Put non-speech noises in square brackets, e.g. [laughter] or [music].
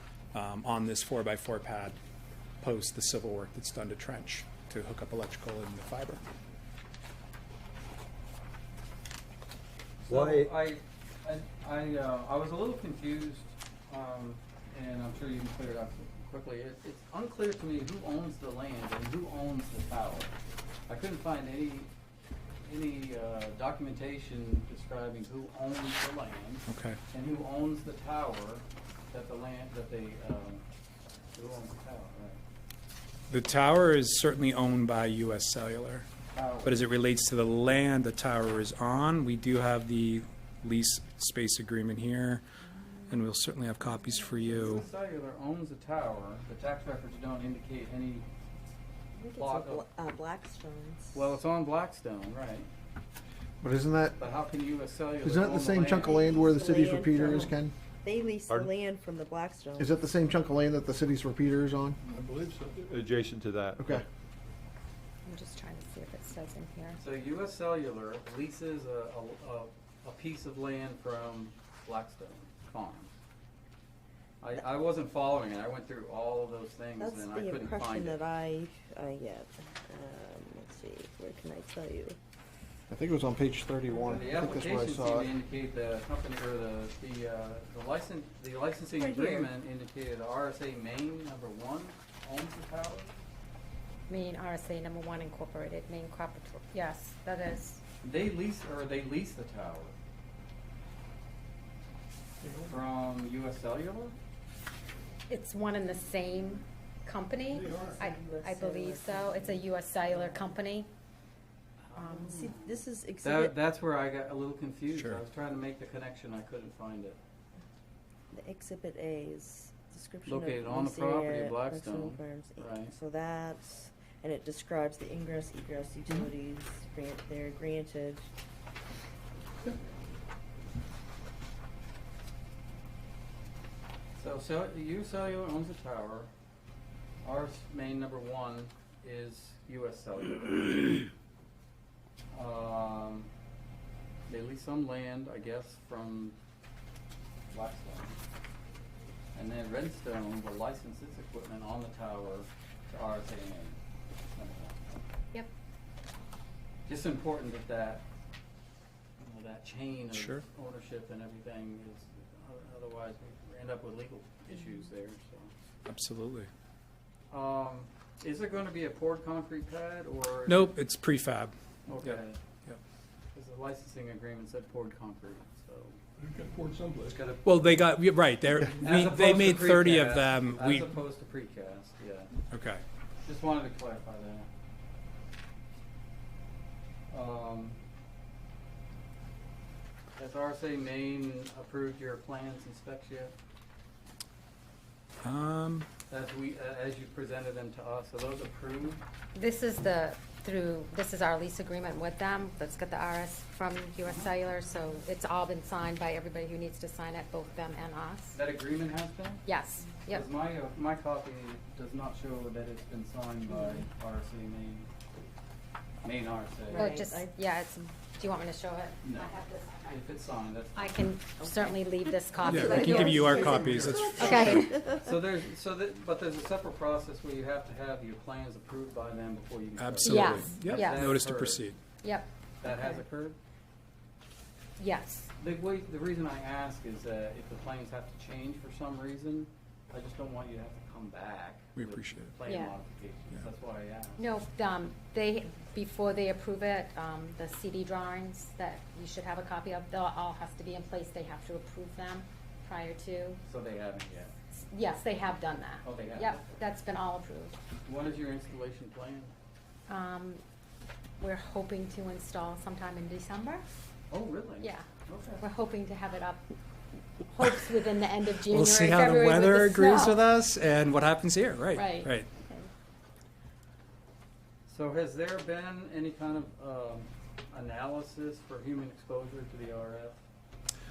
um, on this four-by-four pad post the civil work that's done to trench to hook up electrical and the fiber. So Why- I, I, I, uh, I was a little confused, um, and I'm sure you can clear it up quickly. It, it's unclear to me who owns the land and who owns the tower. I couldn't find any, any, uh, documentation describing who owns the land Okay. and who owns the tower that the land, that they, um, who owns the tower, right? The tower is certainly owned by US Cellular, Tower. but as it relates to the land the tower is on, we do have the lease space agreement here, and we'll certainly have copies for you. Since Cellular owns the tower, the tax records don't indicate any, I think it's Block a of- bl- uh, Blackstone's. well, it's on Blackstone, right? But isn't that, But how can US Cellular? isn't that own the same chunk of land? land where the city's Land repeater is, from- Ken? They lease the Pardon? land from the Blackstones. Is that the same chunk of land that the city's repeater is on? I believe so. Adjacent to that. Okay. I'm just trying to see if it says in here. So US Cellular leases a, a, a, a piece of land from Blackstone Farms. I, I wasn't following it, I went through all of those things That's and I the couldn't impression find it. that I, I get. Um, let's see, where can I tell you? I think it was on page thirty-one. The I think that's where I application saw seemed to it. indicate the company, or the, the, uh, the license, the licensing Right here. agreement indicated RSA Maine number one owns the tower? Maine RSA number one incorporated, Maine Capital, yes, that is. They lease, or they lease the tower. From US Cellular? It's one and the same company? They I, are. I believe so. It's a US cellular company. Um, See, this is That, exhibit, that's where I got a little confused. I Sure. was trying to make the connection, I couldn't find it. the exhibit A's description of. Located on the lease property area, of Blackstone, Farms, Inc. right. So that's, and it describes the ingress, egress utilities, grant, they're granted. So, so U Cellular owns the tower. Our s- main number one is US Cellular. Um, they lease some land, I guess, from Blackstone. And then Redstone will license its equipment on the tower to RSA Maine. number one. Yep. Just important that that, you know, that chain of Sure. ownership and everything is, o- otherwise we end up with legal issues there, so. Absolutely. Um, is there gonna be a poured concrete pad or? Nope, it's prefab. Okay. yep. Cause the licensing agreement said poured concrete, so. You can afford someplace. Well, they got, yeah, right, they're, we- [laughs] As they opposed to made 30 of precast, them. We, As opposed to precast, yeah. okay. Just wanted to clarify that. Um, Has RSA Maine approved your plans and specs yet? Um, As we, uh, as you presented them to us, are those approved? This is the, through, this is our lease agreement with them, that's got the RS from US cellular, so it's all been signed by everybody who needs to sign it, both them and us. That agreement has been? Yes, yep. Because my, uh, my copy does not show that it's been signed by Mm-hmm. RSA Maine, Maine RSA. Well, Right, Oh, just, I- yeah, it's, do you want me to show it? No. If it's signed, that's. I can certainly [laughs] leave this copy. Yeah, but I can give you our yours- copies. That's Okay. So there's, so that, but there's a separate process where you have to have your plans approved by them before you. can start. Absolutely. Yes, Yep, yes. notice to Heard. proceed. Yep, That has occurred? yes. The way, the reason I ask is that if the plans have to change for some reason, I just don't want you to have to come back. We with appreciate it. Plan Yeah. Yeah. modifications, that's why I asked. No, um, they, before they approve it, um, the CD drawings that you should have a copy of, they'll, all has to be in place, they have to approve them prior to. So they haven't yet. Yes, they have done that. Oh, they have? Yep, that's been all approved. What is your installation plan? Um, we're hoping to install sometime in December. Oh, really? Yeah. We're Okay. hoping to have it up, hopes within the end of [laughs] January, We'll see how the February with weather agrees snow. with us and what happens here, right, Right. right. So has there been any kind of, um, analysis for human exposure to the